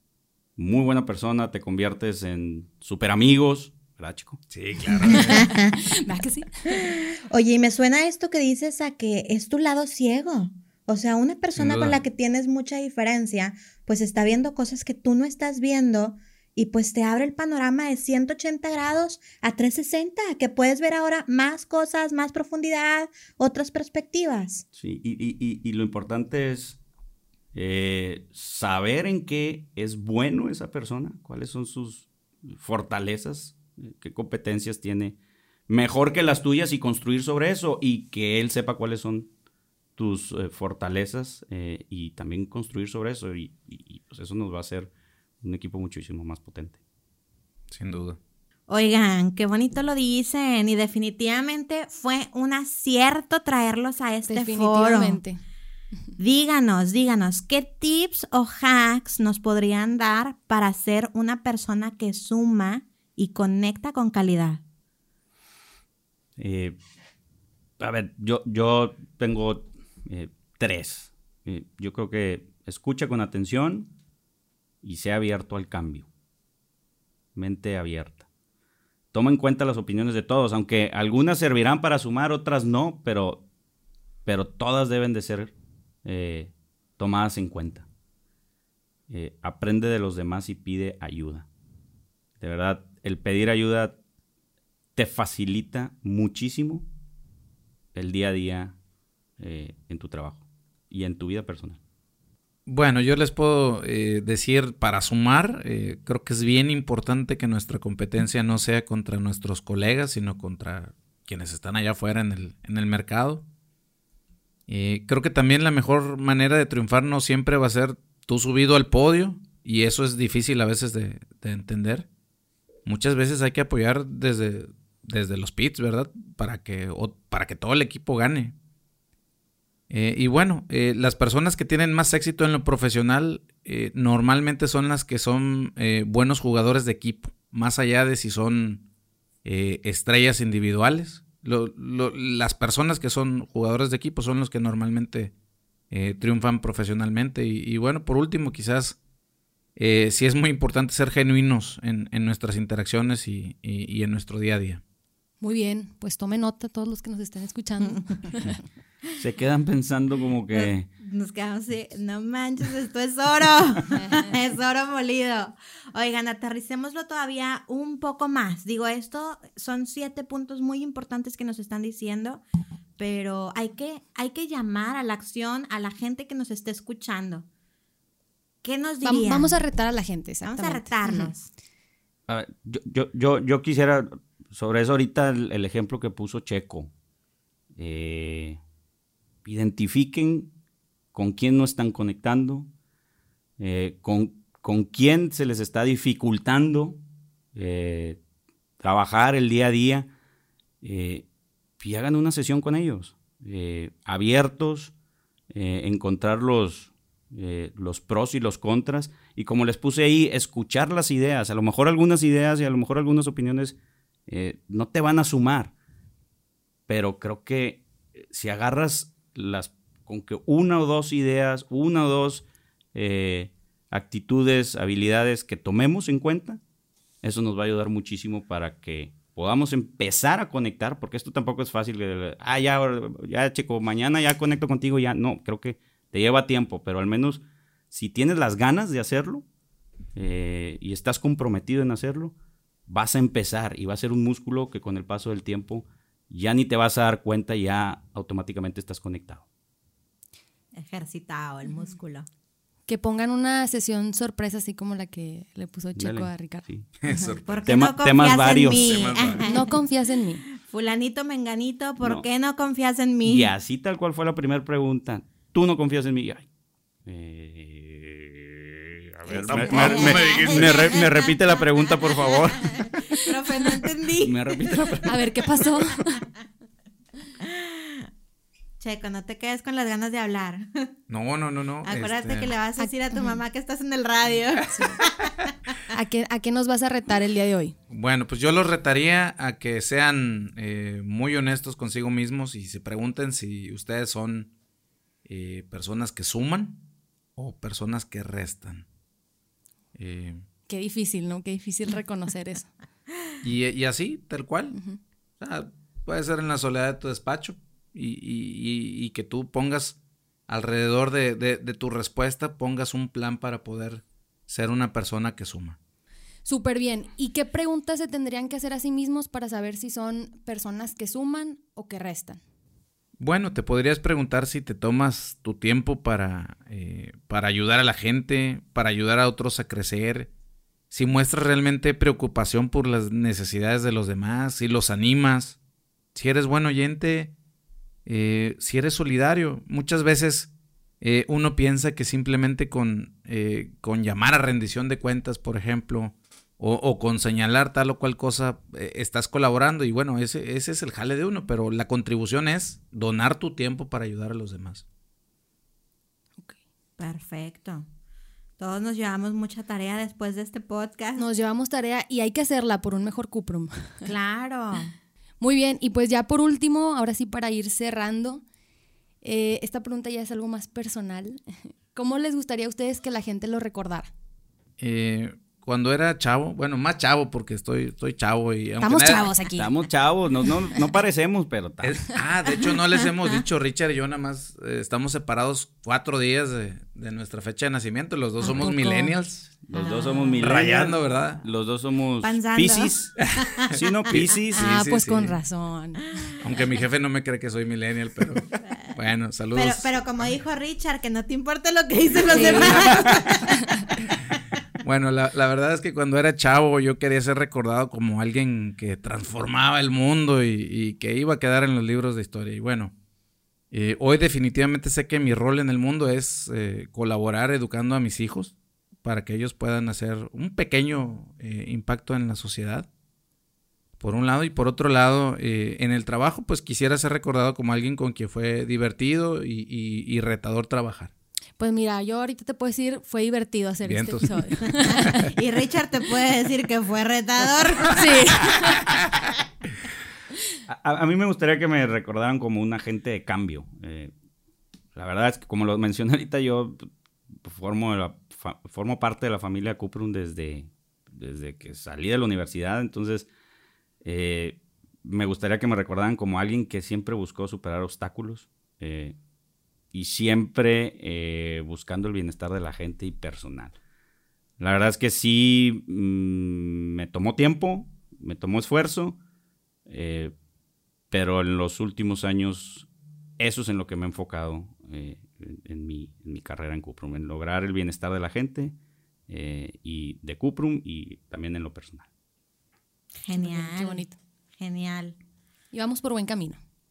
muy buena persona, te conviertes en super amigos, ¿verdad, chico? Sí, claro. ¿Verdad que sí? Oye, y me suena esto que dices a que es tu lado ciego. O sea, una persona con la que tienes mucha diferencia, pues está viendo cosas que tú no estás viendo y pues te abre el panorama de 180 grados a 360, que puedes ver ahora más cosas, más profundidad, otras perspectivas. Sí, y, lo importante es eh, saber en qué es bueno esa persona, cuáles son sus fortalezas, eh, qué competencias tiene mejor que las tuyas y construir sobre eso y que él sepa cuáles son tus eh, fortalezas y también construir sobre eso y, pues eso nos va a hacer un equipo muchísimo más potente. Sin duda. Oigan, qué bonito lo dicen y definitivamente fue un acierto traerlos a este definitivamente. Díganos, díganos, ¿qué tips o hacks nos podrían dar para ser una persona que suma y conecta con calidad? Eh, a ver, yo, yo tengo eh, tres. Eh, yo creo que escucha con atención y sea abierto al cambio. Mente abierta. Toma en cuenta las opiniones de todos, aunque algunas servirán para sumar, otras no, pero, pero todas deben de ser eh, tomadas en cuenta. Eh, aprende de los demás y pide ayuda. De verdad, el pedir ayuda te facilita muchísimo el día a día eh, en tu trabajo y en tu vida personal. Bueno, yo les puedo decir para sumar, creo que es bien importante que nuestra competencia no sea contra nuestros colegas, sino contra quienes están allá afuera en el, en el mercado. Eh, creo que también la mejor manera de triunfar no siempre va a ser tú subido al podio y eso es difícil a veces de, entender. Muchas veces hay que apoyar desde, desde los pits, ¿verdad? Para que, para que todo el equipo gane. Eh, y bueno, eh, las personas que tienen más éxito en lo profesional normalmente son las que son buenos jugadores de equipo, más allá de si son estrellas individuales las personas que son jugadores de equipo son los que normalmente eh, triunfan profesionalmente. Y, bueno, por último, quizás eh, sí es muy importante ser genuinos en, nuestras interacciones y, en nuestro día a día. Muy bien, pues tome nota todos los que nos estén escuchando. Se quedan pensando como que... Nos quedamos así, no manches, esto es oro, es oro molido. Oigan, aterricémoslo todavía un poco más. Digo, esto son siete puntos muy importantes que nos están diciendo, pero hay que, hay que llamar a la acción a la gente que nos esté escuchando. ¿Qué nos dirían? Vamos a retar a la gente, Vamos a retarnos. A ver, yo, yo, yo quisiera sobre eso ahorita el, ejemplo que puso Checo. Eh, identifiquen con quién no están conectando, eh, con, con, quién se les está dificultando eh, trabajar el día a día y hagan una sesión con ellos, abiertos, encontrar los, los pros y los contras y como les puse ahí, escuchar las ideas, a lo mejor algunas ideas y a lo mejor algunas opiniones eh, no te van a sumar. Pero creo que eh, si agarras las con que una o dos ideas, una o dos eh, actitudes, habilidades que tomemos en cuenta, eso nos va a ayudar muchísimo para que podamos empezar a conectar, porque esto tampoco es fácil. Ah, ya, ya, chico, mañana ya conecto contigo, ya. No, creo que te lleva tiempo, pero al menos si tienes las ganas de hacerlo y estás comprometido en hacerlo, vas a empezar y va a ser un músculo que con el paso del tiempo ya ni te vas a dar cuenta, ya automáticamente estás conectado. Ejercitado el músculo. Que pongan una sesión sorpresa así como la que le puso Checo a Ricardo. Sí. no temas varios. no confías en mí. Fulanito, menganito, ¿por qué no confías en mí? Y así tal cual fue la primera pregunta. Tú no confías en mí. Ay, eh, me, repite la pregunta, por favor. Profe, no entendí. A ver, ¿qué pasó? Checo, no te quedes con las ganas de hablar. No, no, no, no. Acuérdate este, que le vas a decir a tu mamá que estás en el radio. ¿A qué, ¿A qué nos vas a retar el día de hoy? Bueno, pues yo los retaría a que sean eh, muy honestos consigo mismos y se pregunten si ustedes son eh, personas que suman o personas que restan. Eh, Qué difícil, ¿no? Qué difícil reconocer eso. y, y así, tal cual. O sea, puede ser en la soledad de tu despacho y, y- y- que tú pongas alrededor de, de- de tu respuesta, pongas un plan para poder ser una persona que suma. Súper bien. ¿Y qué preguntas se tendrían que hacer a sí mismos para saber si son personas que suman o que restan? Bueno, te podrías preguntar si te tomas tu tiempo para, eh, para ayudar a la gente, para ayudar a otros a crecer, si muestras realmente preocupación por las necesidades de los demás, si los animas, si eres buen oyente, eh, si eres solidario. Muchas veces eh, uno piensa que simplemente con, eh, con llamar a rendición de cuentas, por ejemplo, o, o con señalar tal o cual cosa, eh, estás colaborando y bueno, ese, ese es el jale de uno, pero la contribución es donar tu tiempo para ayudar a los demás. Perfecto. Todos nos llevamos mucha tarea después de este podcast. Nos llevamos tarea y hay que hacerla por un mejor cuprum. Claro. Muy bien, y pues ya por último, ahora sí para ir cerrando, eh, esta pregunta ya es algo más personal. ¿Cómo les gustaría a ustedes que la gente lo recordara? Eh, cuando era chavo, bueno, más chavo porque estoy, estoy chavo y... Estamos chavos aquí. Estamos chavos, no, no, no parecemos, pero Es- ah, de hecho no les hemos dicho, Richard y yo nada más eh, estamos separados cuatro días de, de nuestra fecha de nacimiento, los dos ¿A somos poco? millennials, los dos somos millennials. rayando, ¿verdad? Los dos somos Panzando. Piscis. Sí, no, Piscis. ah, sí, pues sí. con razón. Aunque mi jefe no me cree que soy millennial, pero bueno, saludos. Pero, pero como dijo Richard, que no te importa lo que dicen los Sí. demás. Bueno, la, verdad es que cuando era chavo yo quería ser recordado como alguien que transformaba el mundo y, y que iba a quedar en los libros de historia. Y bueno, eh, hoy definitivamente sé que mi rol en el mundo es eh, colaborar educando a mis hijos para que ellos puedan hacer un pequeño eh, impacto en la sociedad. Por un lado y por otro lado, en el trabajo pues quisiera ser recordado como alguien con quien fue divertido y retador trabajar. Pues mira, yo ahorita te puedo decir, fue divertido hacer Vientos. este episodio. Y Richard te puede decir que fue retador. sí. A, a mí me gustaría que me recordaran como un agente de cambio. Eh, la verdad es que, como lo mencioné ahorita, yo formo, de la fa- formo parte de la familia Cuprum desde, desde que salí de la universidad. Entonces, eh, me gustaría que me recordaran como alguien que siempre buscó superar obstáculos eh, y siempre eh, buscando el bienestar de la gente y personal. La verdad es que sí mm, me tomó tiempo, me tomó esfuerzo. eh, pero en los últimos años eso es en lo que me he enfocado eh, en, en mi, en mi carrera en Cuprum, en lograr el bienestar de la gente eh, y de Cuprum y también en lo personal. Genial. Qué bonito. Genial. Y vamos por buen camino.